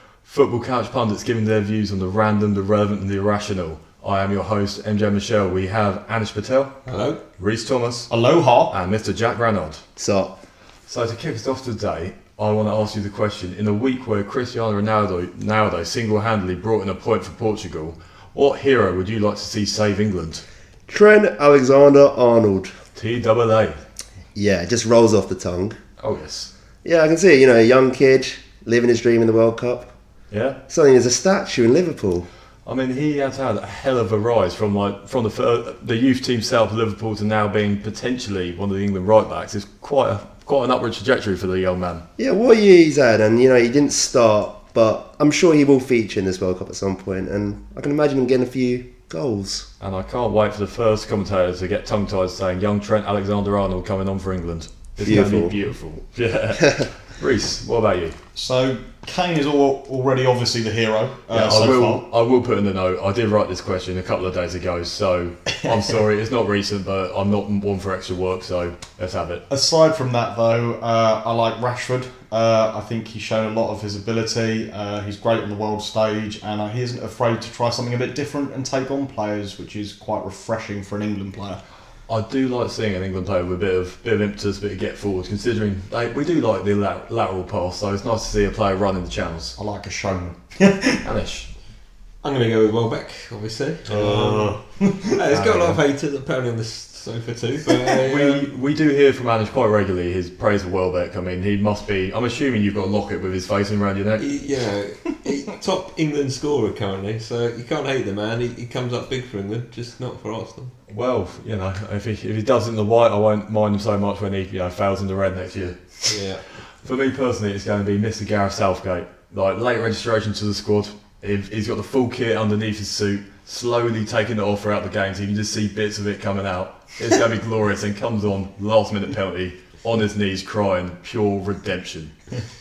Football couch pundits giving their views on the random, the relevant, and the irrational. I am your host, MJ Michelle. We have Anish Patel, Hello. Reese Thomas, Aloha. and Mr. Jack Ranod. So, So to kick us off today, I want to ask you the question: In a week where Cristiano Ronaldo nowadays single-handedly brought in a point for Portugal, what hero would you like to see save England? Trent Alexander Arnold. T double A. Yeah, it just rolls off the tongue. Oh yes. Yeah, I can see it. You know, a young kid living his dream in the World Cup. Yeah. Suddenly there's a statue in Liverpool. I mean, he has had a hell of a rise from like from the fir- the youth team setup of Liverpool to now being potentially one of the England right backs. It's quite a, quite an upward trajectory for the young man. Yeah, what a year he's had. And, you know, he didn't start, but I'm sure he will feature in this World Cup at some point, And I can imagine him getting a few goals. And I can't wait for the first commentator to get tongue tied saying young Trent Alexander Arnold coming on for England. It's Gonna Beautiful. be beautiful. Yeah. Reese, what about you? So Kane is al- already obviously the hero uh, Yeah, so I will. far. I will put in a note. I did write this question a couple of days ago, so I'm sorry. It's not recent, but I'm not one for extra work. So let's have it. Aside from that, though, uh, I like Rashford. Uh, I think he's shown a lot of his ability. Uh, he's great on the world stage, and uh, he isn't afraid to try something a bit different and take on players, which is quite refreshing for an England player. I do like seeing an England player with a bit of bit of impetus, bit of get forward. Considering they, we do like the la- lateral pass, so it's nice to see a player running the channels. I like a showman. Anish, I'm going to go with Welbeck, obviously. Um, it's got a lot of haters apparently on this sofa too. But uh, we we do hear from Anish quite regularly his praise of Welbeck. I mean, he must be. I'm assuming you've got Lockett with his facing around your neck. he, you know, he, top England scorer currently, so you can't hate the man. He, he comes up big for England, just not for Arsenal. Well, you know, if he if he does it in the white, I won't mind him so much when he you know fails in the red next year. Yeah, For me personally, it's going to be Mr. Gareth Southgate. Like late registration to the squad, He- he's got the full kit underneath his suit, slowly taking it off throughout the games. You can just see bits of it coming out. It's going to be glorious. And comes on last minute penalty, on his knees crying, pure redemption.